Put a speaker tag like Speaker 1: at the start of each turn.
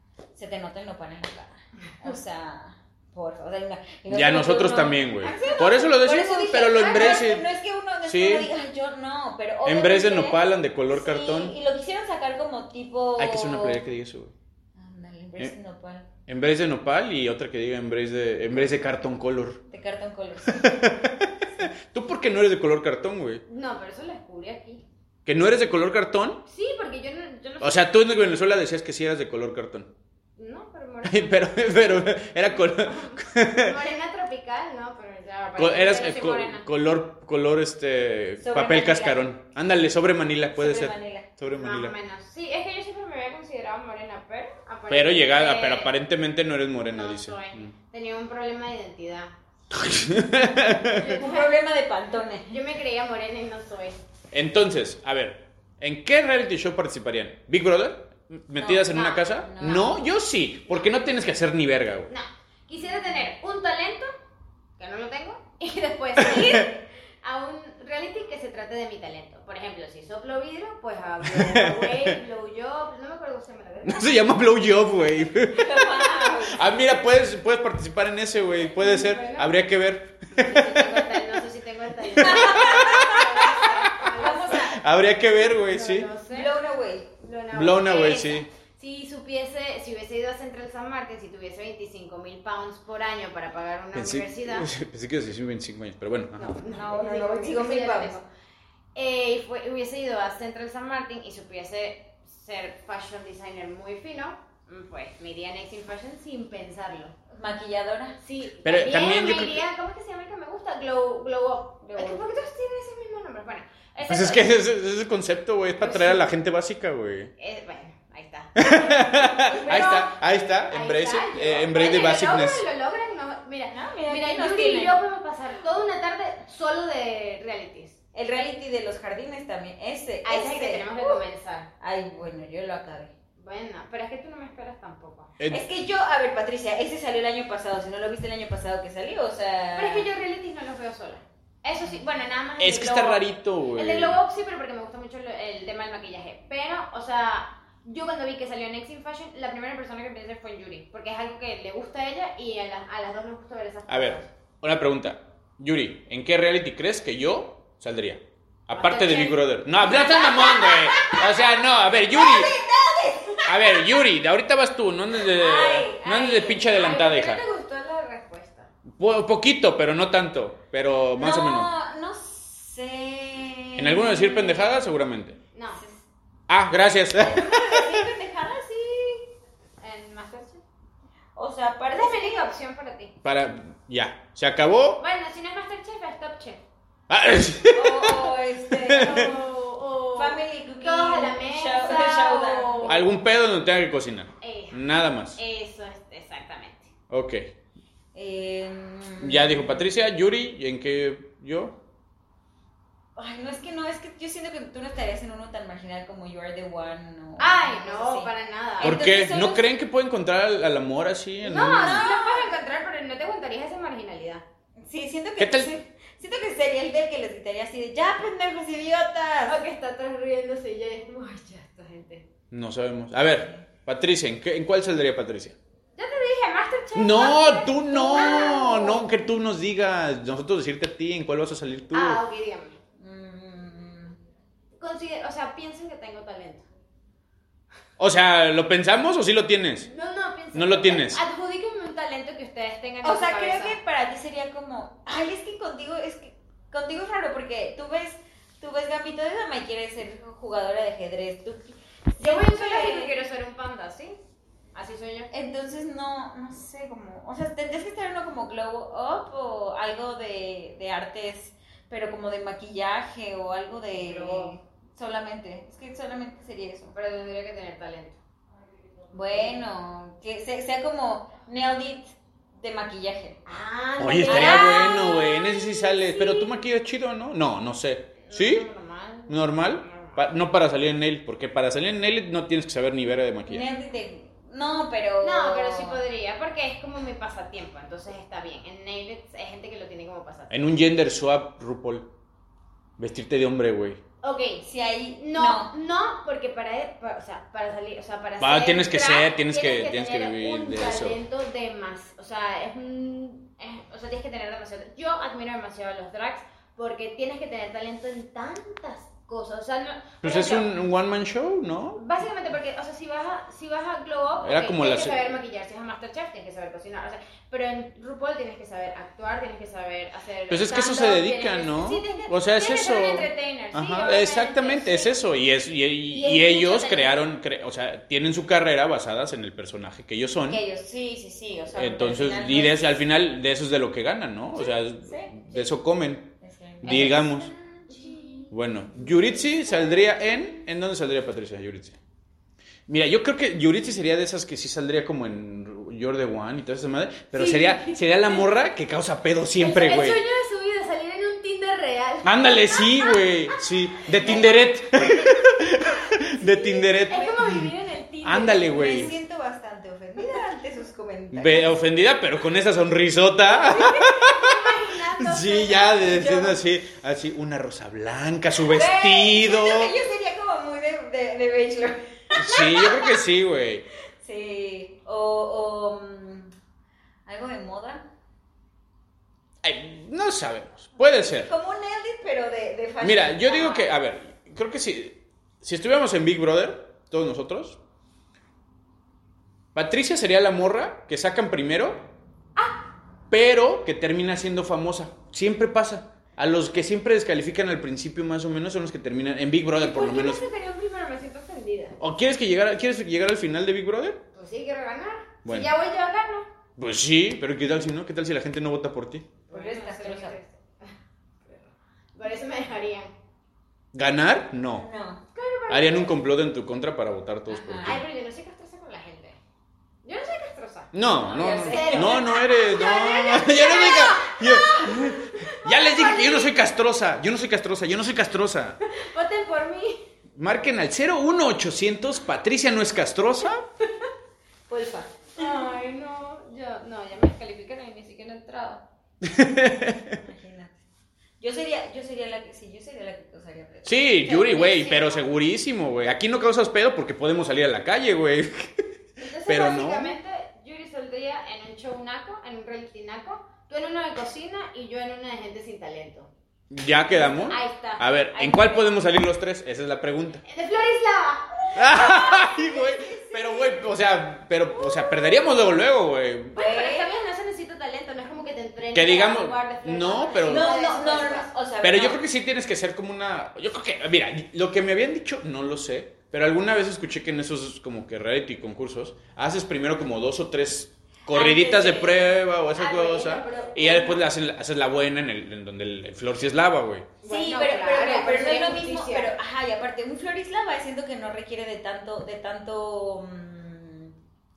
Speaker 1: se te nota el nopal en la cara. O sea, por favor. o sea, y no- y no
Speaker 2: Ya
Speaker 1: es como que
Speaker 2: nosotros
Speaker 1: uno-
Speaker 2: también, güey. Por eso lo
Speaker 1: Por
Speaker 2: decimos,
Speaker 1: eso dije,
Speaker 2: pero lo
Speaker 1: ah, no,
Speaker 2: embrecen.
Speaker 1: No es que uno después
Speaker 2: Sí.
Speaker 1: lo diga, "Ay, yo no, pero.
Speaker 2: En vez de
Speaker 1: obviamente-
Speaker 2: nopalan de color
Speaker 1: Sí,
Speaker 2: cartón.
Speaker 1: Y lo quisieron sacar como tipo.
Speaker 2: Hay que hacer una Eh. playera que diga eso, güey.
Speaker 1: Ándale, en vez de nopal,
Speaker 2: En vez de nopal y otra que diga en vez de, en vez de cartón color.
Speaker 1: de cartón color.
Speaker 2: ¿Tú por qué no eres de color cartón, güey?
Speaker 3: No, pero eso lo descubrí aquí.
Speaker 2: ¿Que no eres de color cartón?
Speaker 3: Sí, porque yo no... Yo no
Speaker 2: O sea, tú en Venezuela decías que sí eras de color cartón.
Speaker 3: No, pero morena,
Speaker 2: Pero, pero era color,
Speaker 3: morena tropical, no, pero ya...
Speaker 2: co- eras
Speaker 3: pero sí
Speaker 2: eh, co-
Speaker 3: morena.
Speaker 2: color, color este,
Speaker 1: Sobre
Speaker 2: papel
Speaker 1: Manila.
Speaker 2: cascarón. Ándale, sobre Manila puede
Speaker 1: Sobre
Speaker 2: ser.
Speaker 1: Manila.
Speaker 2: Sobre
Speaker 3: Más o
Speaker 2: Manila.
Speaker 3: menos. Sí, es que yo siempre me había considerado morena, pero...
Speaker 2: pero
Speaker 3: aparentemente-
Speaker 2: llegada, pero aparentemente no eres morena,
Speaker 3: eh. No
Speaker 2: dice.
Speaker 3: soy.
Speaker 2: Mm.
Speaker 3: Tenía un problema de identidad.
Speaker 1: Un problema de pantone.
Speaker 3: Yo me creía morena y no soy.
Speaker 2: Entonces, a ver, ¿en qué reality show participarían? Big Brother, metidas
Speaker 3: No,
Speaker 2: en
Speaker 3: no,
Speaker 2: una casa. No.
Speaker 3: no.
Speaker 2: yo sí, porque no tienes que hacer ni verga, güey.
Speaker 3: No, quisiera tener un talento, que no lo tengo, y después ir a un reality que se trate de mi talento. Por ejemplo, si soplo vidrio, pues a Blowaway, Blowjob, no me acuerdo cómo se llama la verdad.
Speaker 2: No se llama blowjob, güey. ah, mira, puedes, puedes participar en ese, güey. Puede ser.
Speaker 3: Bueno.
Speaker 2: Habría que ver.
Speaker 3: No sé si tengo el talento.
Speaker 1: Vamos a.
Speaker 2: Habría que ver, güey,
Speaker 3: No
Speaker 2: sí.
Speaker 3: lo sé.
Speaker 1: Blown away.
Speaker 2: Blown away,
Speaker 3: Esa.
Speaker 2: sí.
Speaker 3: Si supiese, si hubiese ido a Central San Martín, si tuviese 25 mil pounds por año para pagar una
Speaker 2: Pensé,
Speaker 3: universidad.
Speaker 2: pensé que decía 25 años, pero bueno. ajá.
Speaker 1: No, no, no, 25 mil
Speaker 3: ya lo
Speaker 1: pounds.
Speaker 3: tengo. Eh, y fue- hubiese ido a Central San Martín y supiese ser fashion designer muy fino, mm, pues me iría a Next in Fashion sin pensarlo.
Speaker 1: Maquilladora.
Speaker 3: Sí,
Speaker 2: Pero
Speaker 3: también,
Speaker 2: también yo
Speaker 3: me
Speaker 2: creo que-
Speaker 3: iría, ¿cómo es que se llama el que me gusta? Glow, glow Up.
Speaker 1: Glow
Speaker 3: Es que
Speaker 1: Up.
Speaker 3: ¿Por qué todos tienen ese mismo nombre? Bueno, ese
Speaker 2: Pues es que ese, ese es el concepto, güey, es para
Speaker 3: Pues
Speaker 2: traer a
Speaker 3: sí.
Speaker 2: la gente básica, güey.
Speaker 3: Eh, bueno, ahí está.
Speaker 2: Ahí está, ahí está,
Speaker 3: Ahí
Speaker 2: embrace,
Speaker 3: está,
Speaker 2: it, eh,
Speaker 3: yo.
Speaker 2: embrace
Speaker 3: Oye,
Speaker 2: the
Speaker 3: lo
Speaker 2: basicness.
Speaker 3: logran, lo logran, no, mira,
Speaker 1: Ah, mira,
Speaker 3: mira,
Speaker 1: aquí nos
Speaker 3: Yuri
Speaker 1: tienen.
Speaker 3: y yo podemos pasar toda una tarde solo de realities.
Speaker 1: El reality de los jardines también. Ese.
Speaker 3: Ahí es el Ah, que Uh.
Speaker 1: ese.
Speaker 3: tenemos que comenzar.
Speaker 1: Ay, bueno, yo lo acabé.
Speaker 3: Bueno, pero es que tú no me esperas tampoco.
Speaker 1: Es
Speaker 2: Eh,
Speaker 1: que yo, a ver, Patricia, ese salió el año pasado. Si no lo viste el año pasado que salió, o sea.
Speaker 3: Pero es que yo realities no los veo sola. Eso sí, bueno, nada más. el
Speaker 2: Es
Speaker 3: de
Speaker 2: que está
Speaker 3: Globo.
Speaker 2: rarito, güey.
Speaker 3: El de Glow Up sí, pero porque me gusta mucho el, el tema del maquillaje. Pero, o sea, yo cuando vi que salió Next in Fashion, la primera persona que pensé fue en Yuri. Porque es algo que le gusta a ella y a, la- a las dos nos gusta ver esas
Speaker 2: A ver, una pregunta. Yuri, ¿en qué reality crees que yo saldría? Aparte de
Speaker 3: Masterchef.
Speaker 2: Big Brother. No, no tan mamón, güey. O sea, no, a ver, Yuri. A ver, Yuri, de ahorita vas tú, no andes de, no andes de pinche adelantada,
Speaker 3: Ay, ¿por
Speaker 2: hija.
Speaker 3: qué no te gustó la respuesta?
Speaker 2: Po- poquito, pero no tanto. Pero más o menos.
Speaker 1: No, no
Speaker 3: eh.
Speaker 1: sé.
Speaker 2: En alguno decir pendejadas, seguramente.
Speaker 3: No.
Speaker 2: Ah, gracias.
Speaker 1: Decir pendejadas, sí.
Speaker 3: En Masterchef.
Speaker 1: O sea,
Speaker 3: Esa
Speaker 1: aparte
Speaker 3: es mi única opción para ti.
Speaker 2: Para. Ya. ¿Se acabó?
Speaker 3: Bueno, si no es Masterchef, es Top Chef.
Speaker 2: Ah,
Speaker 1: O Oh, este.
Speaker 3: O, o-
Speaker 1: Family Cooking.
Speaker 3: Todos a la mesa.
Speaker 1: show- showdown.
Speaker 3: o-
Speaker 2: algún pedo donde tenga que cocinar.
Speaker 3: Eh,
Speaker 2: Nada más.
Speaker 3: Eso es exactamente.
Speaker 2: Ok.
Speaker 1: Em,
Speaker 2: Ya dijo Patricia, Yuri, ¿y en qué yo?
Speaker 1: Ay, no es que no, es que yo siento que tú no estarías en uno tan marginal como You Are the One. o-
Speaker 3: Ay, no,
Speaker 1: sí.
Speaker 3: para nada.
Speaker 2: ¿Por
Speaker 1: Entonces,
Speaker 2: qué?
Speaker 1: solo-
Speaker 2: ¿No creen que puedo encontrar al, al amor así? en
Speaker 3: No,
Speaker 2: un-
Speaker 3: sí lo puedes encontrar, pero no te aguantarías esa marginalidad.
Speaker 1: Sí, siento que.
Speaker 2: ¿Qué tal?
Speaker 1: sí, siento que sería el del que les gritaría así de ¡Ya, pendejos idiotas!
Speaker 3: Aunque está todos riéndose y ya es muy ya esta gente.
Speaker 2: No sabemos. A ver, Patricia, ¿en, qué- en cuál saldría Patricia?
Speaker 3: Ya te dije, Masterchef.
Speaker 2: No,
Speaker 3: Masterchef.
Speaker 2: tú
Speaker 3: Ah.
Speaker 2: no, no, que tú nos digas, nosotros decirte a ti en cuál vas a salir tú.
Speaker 3: Ah, ok, dígame.
Speaker 1: Mm,
Speaker 3: Consider- o sea, piensen que tengo talento.
Speaker 2: O sea, ¿lo pensamos o sí lo tienes?
Speaker 3: No, no, piensen.
Speaker 2: No lo
Speaker 3: que-
Speaker 2: tienes.
Speaker 3: Adjudíquenme un talento que ustedes tengan. en
Speaker 1: O
Speaker 3: su
Speaker 1: sea, creo
Speaker 3: cabeza.
Speaker 1: que para ti sería como. Ay, es que contigo es que. Contigo es raro porque tú ves. Tú ves Gambito de Dama y quieres ser jugadora de ajedrez. Tú,
Speaker 3: Yo voy a Eh. un
Speaker 1: Siento
Speaker 3: colegio
Speaker 1: que-
Speaker 3: que quiero ser un panda, ¿sí? Así soy yo.
Speaker 1: Entonces no, no sé como, o sea, tendrías que estar uno como glow up o algo de, de artes, pero como de maquillaje o algo de
Speaker 3: Glow up.
Speaker 1: solamente, es que solamente sería eso.
Speaker 3: Pero tendría que tener talento.
Speaker 1: Bueno, que se- sea como nailed it de maquillaje.
Speaker 3: Ah,
Speaker 2: Oye, estaría bueno, güey, en ese sí sales, pero tú maquillas chido, ¿no? No, no sé. ¿Sí?
Speaker 3: Normal.
Speaker 2: ¿Normal? Pa- no para salir en él, porque para salir en él no tienes que saber ni ver de maquillaje.
Speaker 1: Nailed it de, no, pero
Speaker 2: Oh.
Speaker 3: No, pero sí podría, porque es como mi pasatiempo, entonces está bien. En Nailed hay gente que lo tiene como pasatiempo.
Speaker 2: En un gender swap, RuPaul, vestirte de hombre, güey.
Speaker 3: Ok,
Speaker 1: Si ahí
Speaker 3: no, no, porque para, para- o sea, para salir, o sea, para
Speaker 2: Va,
Speaker 3: ser
Speaker 2: tienes que
Speaker 3: drag,
Speaker 2: ser, tienes que- tienes que
Speaker 3: tener
Speaker 2: vivir
Speaker 3: un
Speaker 2: de eso.
Speaker 3: talento de más, o sea, es un, es- o sea, tienes que tener demasiado. Yo admiro demasiado a los drags porque tienes que tener talento en tantas cosas, o sea, no, por
Speaker 2: Pues es
Speaker 3: ejemplo,
Speaker 2: un, un one-man show, ¿no?
Speaker 3: Básicamente porque, o sea, si vas a, si vas a Glow Up,
Speaker 2: Era
Speaker 3: ok,
Speaker 2: como
Speaker 3: tienes
Speaker 2: la
Speaker 3: que
Speaker 2: se-
Speaker 3: saber maquillar, si vas a Masterchef tienes que saber cocinar, o sea, pero en RuPaul tienes que saber actuar, tienes que saber hacer...
Speaker 2: Pues es que eso se
Speaker 3: stand-up,
Speaker 2: dedica,
Speaker 3: tienes que-
Speaker 2: ¿no?
Speaker 3: Sí, tienes que-
Speaker 2: O sea, es
Speaker 3: tienes que ser
Speaker 2: eso.
Speaker 3: un entertainer, sí,
Speaker 2: Ajá,
Speaker 3: obviamente,
Speaker 2: exactamente, es
Speaker 3: sí.
Speaker 2: eso. Y, es, y, y-
Speaker 3: Y es
Speaker 2: y ellos
Speaker 3: mucho talento.
Speaker 2: crearon, cre- o sea, tienen su carrera basadas en el personaje que ellos son.
Speaker 1: que ellos sí, sí, sí, o sea,
Speaker 2: Entonces,
Speaker 1: porque al
Speaker 2: y
Speaker 1: final
Speaker 2: de
Speaker 1: no
Speaker 2: eso- al final de eso es de lo que ganan, ¿no? O sea, de eso comen,
Speaker 1: es-
Speaker 2: digamos. Bueno, Yuritsi saldría en... ¿En dónde saldría Patricia Yuritsi? Mira, yo creo que Yuritsi sería de esas que sí saldría como en You're the One y toda esa madre, pero sería, sería la morra que causa pedo siempre,
Speaker 3: el,
Speaker 2: güey.
Speaker 3: El sueño de su vida, salir en un Tinder real.
Speaker 2: Ándale, sí, güey. Sí, de Tinderet. De Tinderet.
Speaker 3: Es como vivir en el Tinder.
Speaker 2: Ándale,
Speaker 1: Me
Speaker 2: güey.
Speaker 1: siento bastante ofendida ante sus comentarios.
Speaker 2: Ve ofendida, pero con esa sonrisota.
Speaker 3: Imaginando-
Speaker 2: Sí, ya, de- diciendo así, así, una rosa blanca, su vestido.
Speaker 1: Güey, siento que yo sería como muy de, de, de Bachelor.
Speaker 2: Sí, yo creo que sí, güey.
Speaker 1: Sí, o, o mm, algo de moda.
Speaker 2: Ay, No sabemos, puede ser.
Speaker 1: Como un edit, pero de, de fashion. Ah,
Speaker 2: Mira, yo digo que, a ver, creo que si, si estuviéramos en Big Brother, todos nosotros, Patricia sería la morra que sacan primero, pero que termina siendo famosa. Siempre pasa. A los que siempre descalifican al principio, más o menos, son los que terminan en Big Brother,
Speaker 3: ¿Por
Speaker 2: por lo
Speaker 3: qué no
Speaker 2: menos.
Speaker 3: sacaría un primero? Me siento ofendida.
Speaker 2: ¿O quieres que llegar, quieres llegar al final de Big Brother?
Speaker 3: Pues sí, quiero ganar.
Speaker 2: Bueno.
Speaker 3: Si ya voy yo a ganar.
Speaker 2: Pues sí, pero ¿qué tal si no? ¿Qué tal si la gente no vota por ti?
Speaker 1: Por eso estás
Speaker 3: soy
Speaker 1: celosa.
Speaker 3: triste. Por eso me dejarían.
Speaker 2: ¿Ganar? No.
Speaker 1: No.
Speaker 2: Harían un complot en tu contra para votar todos por ti.
Speaker 3: Ay, pero yo no soy castrosa con la gente. Yo no soy castrosa.
Speaker 2: No, no,
Speaker 1: Yo sé.
Speaker 2: no, no, no eres, no, no, yo no soy ca- yo- ya les dije que yo no soy castrosa, yo no soy castrosa, yo no soy castrosa.
Speaker 3: Voten por mí.
Speaker 2: Marquen al 01800, Patricia no es castrosa.
Speaker 1: Pulpa.
Speaker 3: Ay, no. Yo, no, ya me descalificaron y ni siquiera he entrado.
Speaker 1: Imagínate. Yo sería, yo sería la que, sí, yo sería la que causaría pedo.
Speaker 2: Sí, Yuri, güey,
Speaker 1: Segurísimo.
Speaker 2: pero segurísimo, güey. Aquí no causas pedo porque podemos salir a la calle, güey.
Speaker 3: Entonces,
Speaker 2: Pero no.
Speaker 3: básicamente, Yuri saldría en un show naco, en un reality naco, tú en uno de cocina y yo en una de gente sin talento.
Speaker 2: Ya quedamos.
Speaker 3: Ahí está.
Speaker 2: A ver,
Speaker 3: Ahí
Speaker 2: ¿en cuál
Speaker 3: está.
Speaker 2: podemos salir los tres? Esa es la pregunta.
Speaker 3: ¡De Florislava!
Speaker 2: Ay, güey. Pero, güey, o sea, pero, o sea, perderíamos luego, luego, güey.
Speaker 3: Bueno, pero esta vez no se necesita talento, no es como que te entrenes.
Speaker 2: Que
Speaker 3: para
Speaker 2: digamos-
Speaker 3: jugar de Florislava.
Speaker 2: no, pero-
Speaker 1: No, no, no, no,
Speaker 3: pues,
Speaker 1: no, o sea,
Speaker 2: Pero
Speaker 1: no.
Speaker 2: yo creo que sí tienes que ser como una. Yo creo que, mira, lo que me habían dicho, no lo sé. Pero alguna vez escuché que en esos como que reality concursos haces primero como dos o tres corriditas de
Speaker 1: de-
Speaker 2: prueba o esa
Speaker 3: Ah, bueno,
Speaker 2: cosa.
Speaker 3: pero-
Speaker 2: y ya después le hacen- haces la buena en, el, en donde el, el flor sí es lava, güey.
Speaker 1: Sí,
Speaker 3: Bueno,
Speaker 1: pero,
Speaker 3: claro,
Speaker 1: pero, pero,
Speaker 3: pero
Speaker 1: no es
Speaker 3: sería
Speaker 1: lo mismo.
Speaker 3: injusticia.
Speaker 1: Pero, ajá, y aparte, un Florislava siento que no requiere de tanto, de tanto, mm,